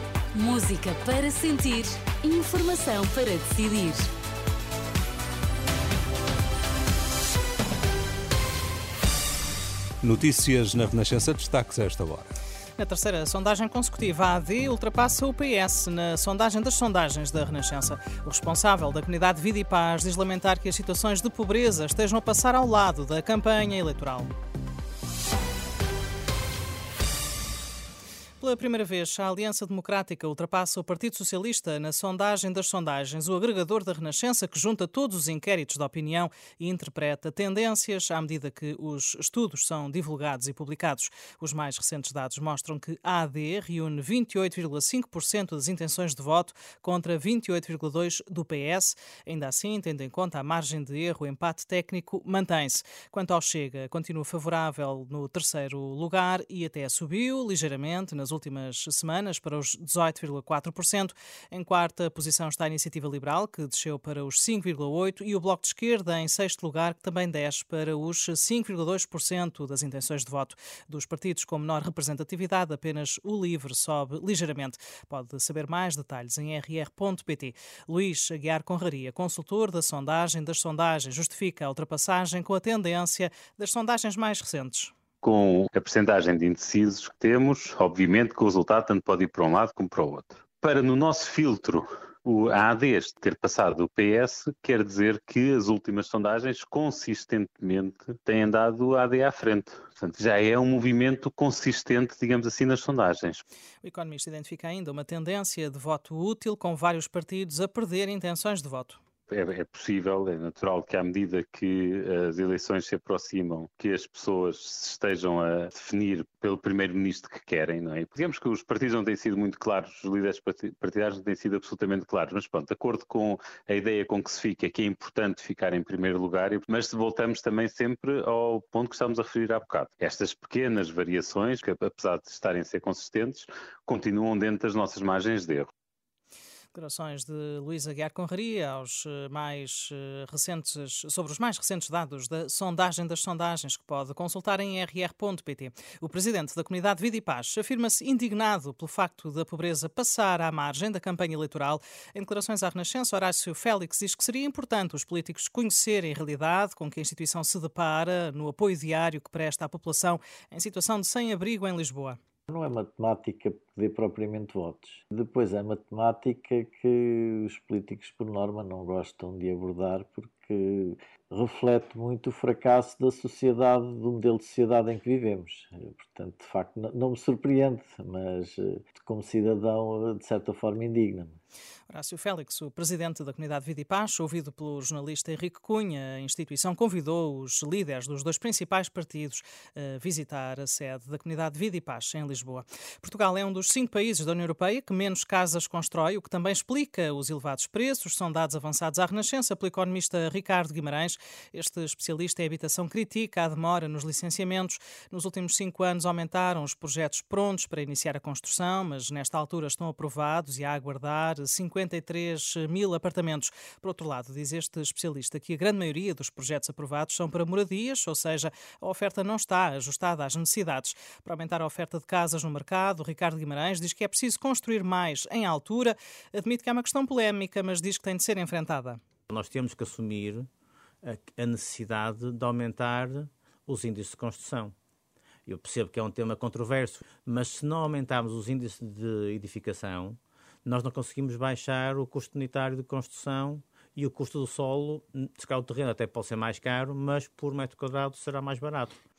Música para sentir, informação para decidir. Notícias na Renascença, destaques a esta hora. Na terceira sondagem consecutiva, a AD ultrapassa o PS na sondagem das sondagens da Renascença. O responsável da comunidade Vida e Paz diz lamentar que as situações de pobreza estejam a passar ao lado da campanha eleitoral. Pela primeira vez, a Aliança Democrática ultrapassa o Partido Socialista na sondagem das sondagens, o agregador da Renascença que junta todos os inquéritos de opinião e interpreta tendências à medida que os estudos são divulgados e publicados. Os mais recentes dados mostram que a AD reúne 28,5% das intenções de voto contra 28,2% do PS. Ainda assim, tendo em conta a margem de erro, o empate técnico mantém-se. Quanto ao Chega, continua favorável no terceiro lugar e até subiu ligeiramente nas últimas semanas para os 18,4%. Em quarta posição está a Iniciativa Liberal, que desceu para os 5,8%, e o Bloco de Esquerda em sexto lugar, que também desce para os 5,2% das intenções de voto. Dos partidos com menor representatividade, apenas o LIVRE sobe ligeiramente. Pode saber mais detalhes em rr.pt. Luís Aguiar Conraria, consultor da sondagem das sondagens, justifica a ultrapassagem com a tendência das sondagens mais recentes com a percentagem de indecisos que temos, obviamente que o resultado tanto pode ir para um lado como para o outro. Para no nosso filtro o AD ter passado o PS quer dizer que as últimas sondagens consistentemente têm dado o AD à frente. Portanto, já é um movimento consistente, digamos assim, nas sondagens. O economista identifica ainda uma tendência de voto útil com vários partidos a perder intenções de voto é, é, possível, é natural que à medida que as eleições se aproximam, que as pessoas se estejam a definir pelo primeiro-ministro que querem, não é? Digamos que os partidos não têm sido muito claros, os líderes partidários não têm sido absolutamente claros, mas pronto, de acordo com a ideia com que se fica, que é importante ficar em primeiro lugar, mas voltamos também sempre ao ponto que estamos a referir há bocado. Estas pequenas variações, que apesar de estarem a ser consistentes, continuam dentro das nossas margens de erro. Declarações de Luísa Aguiar Conraria aos eh, mais eh, recentes, sobre os mais recentes dados da sondagem das sondagens que pode consultar em rr.pt. O presidente da comunidade Vida e Paz afirma-se indignado pelo facto da pobreza passar à margem da campanha eleitoral. Em declarações à Renascença, Horácio Félix diz que seria importante os políticos conhecerem a realidade com que a instituição se depara no apoio diário que presta à população em situação de sem-abrigo em Lisboa. Não é matemática pedir propriamente votos. Depois é matemática que os políticos, por norma, não gostam de abordar porque reflete muito o fracasso da sociedade, do modelo de sociedade em que vivemos. Portanto, de facto, não me surpreende, mas eh, como cidadão, de certa forma, indigna-me. Horácio Félix, o presidente da comunidade Vida e Paz, ouvido pelo jornalista Henrique Cunha, a instituição convidou os líderes dos dois principais partidos a visitar a sede da comunidade Vida e Paz em Lisboa. Portugal é um dos cinco países da União Europeia que menos casas constrói, o que também explica os elevados preços. São dados avançados à Renascença pelo economista Ricardo Guimarães. Este especialista em habitação critica a demora nos licenciamentos. Nos últimos cinco anos aumentaram os projetos prontos para iniciar a construção, mas nesta altura estão aprovados e a aguardar 53 mil apartamentos. Por outro lado, diz este especialista que a grande maioria dos projetos aprovados são para moradias, ou seja, a oferta não está ajustada às necessidades. Para aumentar a oferta de casas no mercado, Ricardo Guimarães diz que é preciso construir mais em altura. Admite que é uma questão polémica, mas diz que tem de ser enfrentada. Nós temos que assumir a necessidade de aumentar os índices de construção. Eu percebo que é um tema controverso, mas se não aumentarmos os índices de edificação, nós não conseguimos baixar o custo unitário de construção e o custo do solo, se calhar o terreno até pode ser mais caro, mas por metro quadrado será mais barato.